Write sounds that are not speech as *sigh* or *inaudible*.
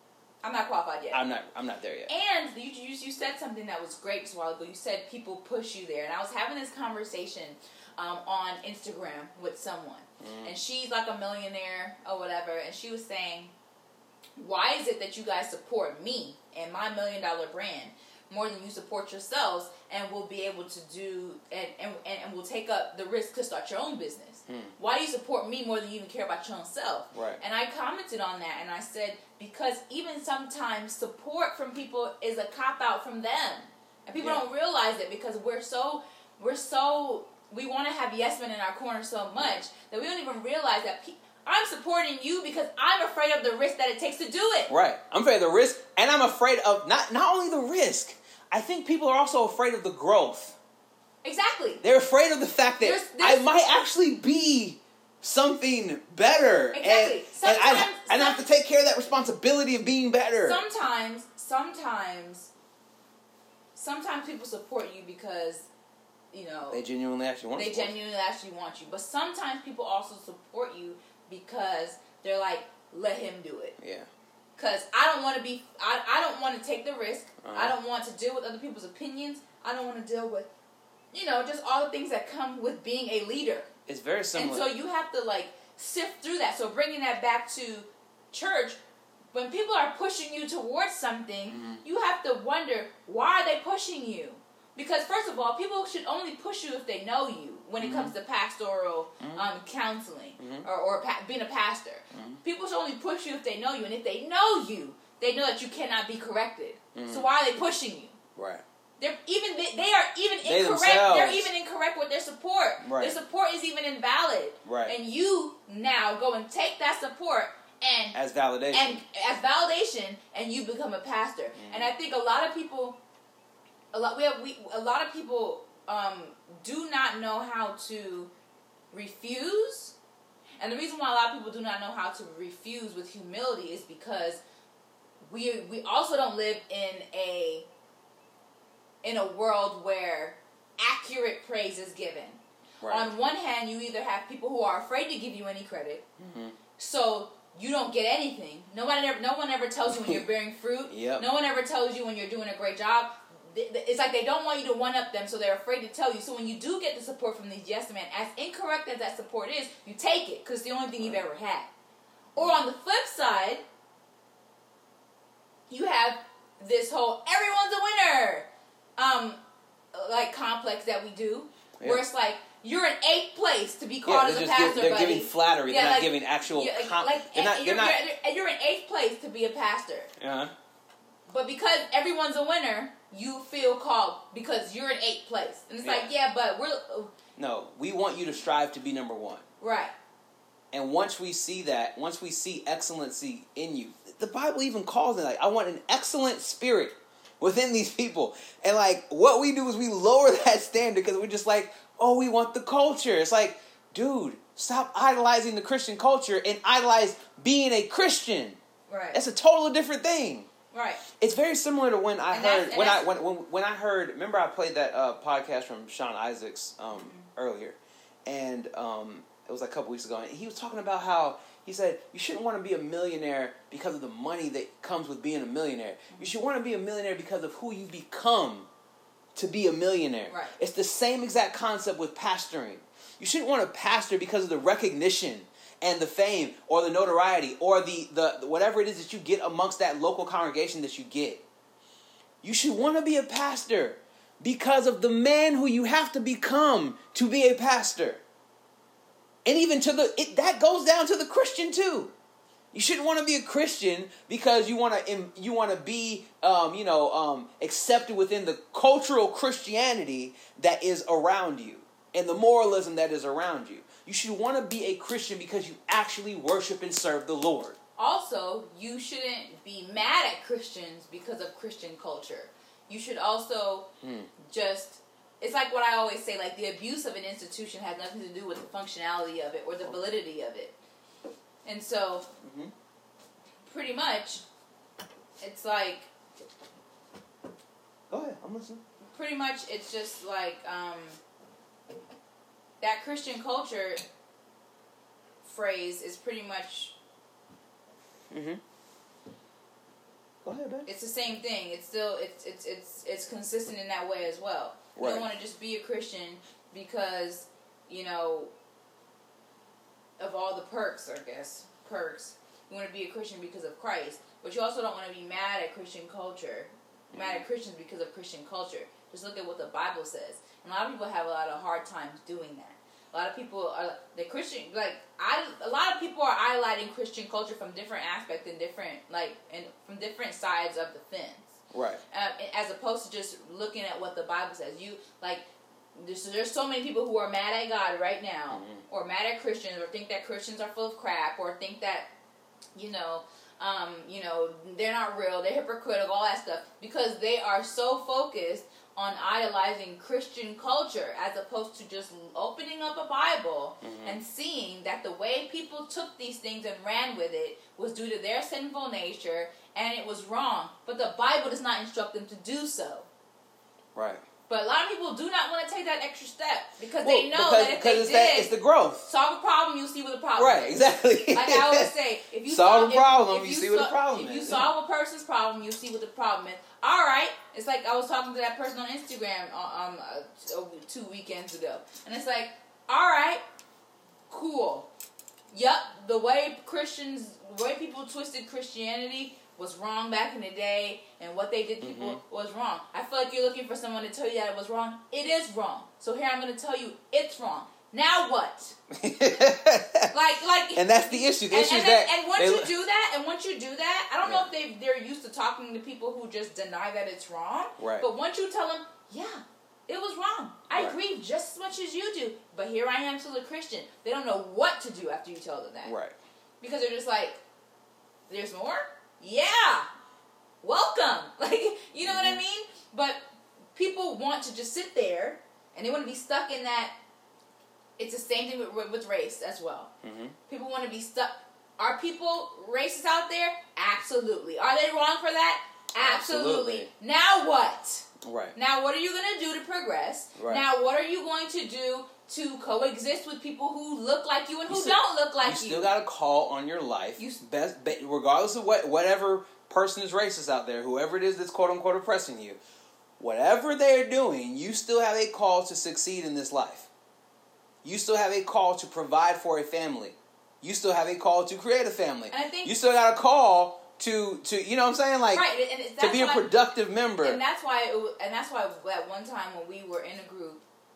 I'm not qualified yet. I'm not. I'm not there yet." And you, you you said something that was great just a while ago. You said people push you there, and I was having this conversation um, on Instagram with someone, Mm. and she's like a millionaire or whatever, and she was saying, "Why is it that you guys support me and my million dollar brand?" More than you support yourselves, and will be able to do and, and, and, will take up the risk to start your own business. Hmm. Why do you support me more than you even care about your own self? Right. And I commented on that and I said, because even sometimes support from people is a cop out from them. And people Yeah. don't realize it because we're so we're so we want to have yes men in our corner so much that we don't even realize that pe- I'm supporting you because I'm afraid of the risk that it takes to do it. Right. I'm afraid of the risk, and I'm afraid of not not only the risk. I think people are also afraid of the growth. Exactly. They're afraid of the fact that There's- there's- I might actually be something better, Exactly. and, and I, Sometimes- I have to take care of that responsibility of being better. Sometimes, sometimes, sometimes people support you because, you know, they genuinely actually want. they genuinely actually want you. But sometimes people also support you because they're like, let him do it. Yeah. Cause I don't want to be, I, I don't want to take the risk. Uh-huh. I don't want to deal with other people's opinions. I don't want to deal with, you know, just all the things that come with being a leader. It's very simple. And similar. so you have to like sift through that. So bringing that back to church, when people are pushing you towards something, Mhm. you have to wonder why are they pushing you? Because first of all, people should only push you if they know you. When it comes to pastoral Mhm. um, counseling Mhm. or, or pa- being a pastor, Mhm. people should only push you if they know you, and if they know you, they know that you cannot be corrected. So why are they pushing you? right. They're even they, they are even They incorrect. themselves. They're even incorrect with their support. Right. Their support is even invalid. Right. And you now go and take that support and As validation. and as validation, and you become a pastor. Mm-hmm. And I think a lot of people, a lot we have we a lot of people um, do not know how to refuse. And the reason why a lot of people do not know how to refuse with humility is because we we also don't live in a in a world where accurate praise is given. right. On one hand, you either have people who are afraid to give you any credit, Mhm. so you don't get anything. No one ever, no one ever tells you when you're *laughs* bearing fruit. Yep. No one ever tells you when you're doing a great job. It's like they don't want you to one up them, so they're afraid to tell you. So when you do get the support from these yes men, as incorrect as that support is, you take it because it's the only thing you've ever had. Or on the flip side, you have this whole everyone's a winner, um, like complex that we do, where it's like you're in eighth place to be yeah, called as a pastor, gi- they're buddy. giving flattery. Yeah, they're not giving actual. Yeah, like, com- like they're not. and They're you're, not. you're, you're in eighth place to be a pastor. uh-huh. But because everyone's a winner, you feel called because you're in eighth place. And it's Yeah. like, yeah, but we're uh, No, we want you to strive to be number one. right. And once we see that, once we see excellency in you, the Bible even calls it like, I want an excellent spirit within these people. And like, what we do is we lower *laughs* that standard because we're just like, oh, we want the culture. It's like, dude, stop idolizing the Christian culture and idolize being a Christian. Right. That's a totally different thing. Right. It's very similar to when I And heard when I when, when when I heard. Remember, I played that uh, podcast from Sean Isaacs um, Mm-hmm. earlier, and um, it was like a couple weeks ago, and he was talking about how he said you shouldn't want to be a millionaire because of the money that comes with being a millionaire. You should want to be a millionaire because of who you become to be a millionaire. Right. It's the same exact concept with pastoring. You shouldn't want to pastor because of the recognition and the fame or the notoriety or the, the whatever it is that you get amongst that local congregation that you get. You should want to be a pastor because of the man who you have to become to be a pastor. And even to the it, that goes down to the Christian too. You shouldn't want to be a Christian because you want to you want to be um, you know um, accepted within the cultural Christianity that is around you and the moralism that is around you. You should want to be a Christian because you actually worship and serve the Lord. Also, you shouldn't be mad at Christians because of Christian culture. You should also Hmm. just it's like what I always say, like the abuse of an institution has nothing to do with the functionality of it or the validity of it. And so Mhm. pretty much it's like Go ahead, I'm listening. pretty much it's just like um, that Christian culture phrase is pretty much Mm-hmm. Go ahead, babe. it's the same thing. It's still it's it's it's it's consistent in that way as well. Right. You don't want to just be a Christian because you know of all the perks, I guess perks. You want to be a Christian because of Christ, but you also don't want to be mad at Christian culture, mad at Christians because of Christian culture. Just look at what the Bible says. A lot of people have a lot of hard times doing that. A lot of people are the Christian like I. A lot of people are idolizing Christian culture from different aspects and different like and from different sides of the fence Right. uh, as opposed to just looking at what the Bible says. You like there's, there's so many people who are mad at God right now, Mhm. or mad at Christians, or think that Christians are full of crap, or think that you know um, you know, they're not real, they're hypocritical, all that stuff, because they are so focused on idolizing Christian culture as opposed to just opening up a Bible Mm-hmm. and seeing that the way people took these things and ran with it was due to their sinful nature and it was wrong. But the Bible does not instruct them to do so. Right. But a lot of people do not want to take that extra step because Well, they know because, that if they it's did that it's the growth. solve a problem, you'll see what the problem is. Right, is. exactly. Like I always *laughs* say, if you Solve solve a problem, if, you if see what the problem If you is. solve a person's problem, you see what the problem is. All right, it's like I was talking to that person on Instagram uh, um uh, two weekends ago, and it's like, all right, cool. Yup, the way Christians, the way people twisted Christianity was wrong back in the day, and what they did people Mm-hmm. was wrong. I feel like you're looking for someone to tell you that it was wrong. It is wrong. So here I'm going to tell you it's wrong. Now what? *laughs* Like, like, and that's the issue. The and, issue and, is that and once they- you do that, and once you do that, I don't know if they they're used to talking to people who just deny that it's wrong. Right. But once you tell them, yeah, it was wrong. I Right. agree just as much as you do. But here I am, still a Christian. They don't know what to do after you tell them that. right. Because they're just like, there's more. Yeah, welcome. *laughs* Like, you know what I Mhm. mean? But people want to just sit there, and they want to be stuck in that. It's the same thing with, with race as well. hmm People want to be stuck. Are people racist out there? Absolutely. Are they wrong for that? Absolutely. Absolutely. Now what? Right. Now what are you going to do to progress? Right. Now what are you going to do to coexist with people who look like you and who still- don't look like you you? still got a call on your life. You- best, be- regardless of what whatever person is racist out there, whoever it is that's quote unquote oppressing you, whatever they're doing, you still have a call to succeed in this life. You still have a call to provide for a family. You still have a call to create a family. And I think- you still got a call to to you know what I'm saying like right, and to be a productive member. And that's why, it, and that's why at one time when we were in a group,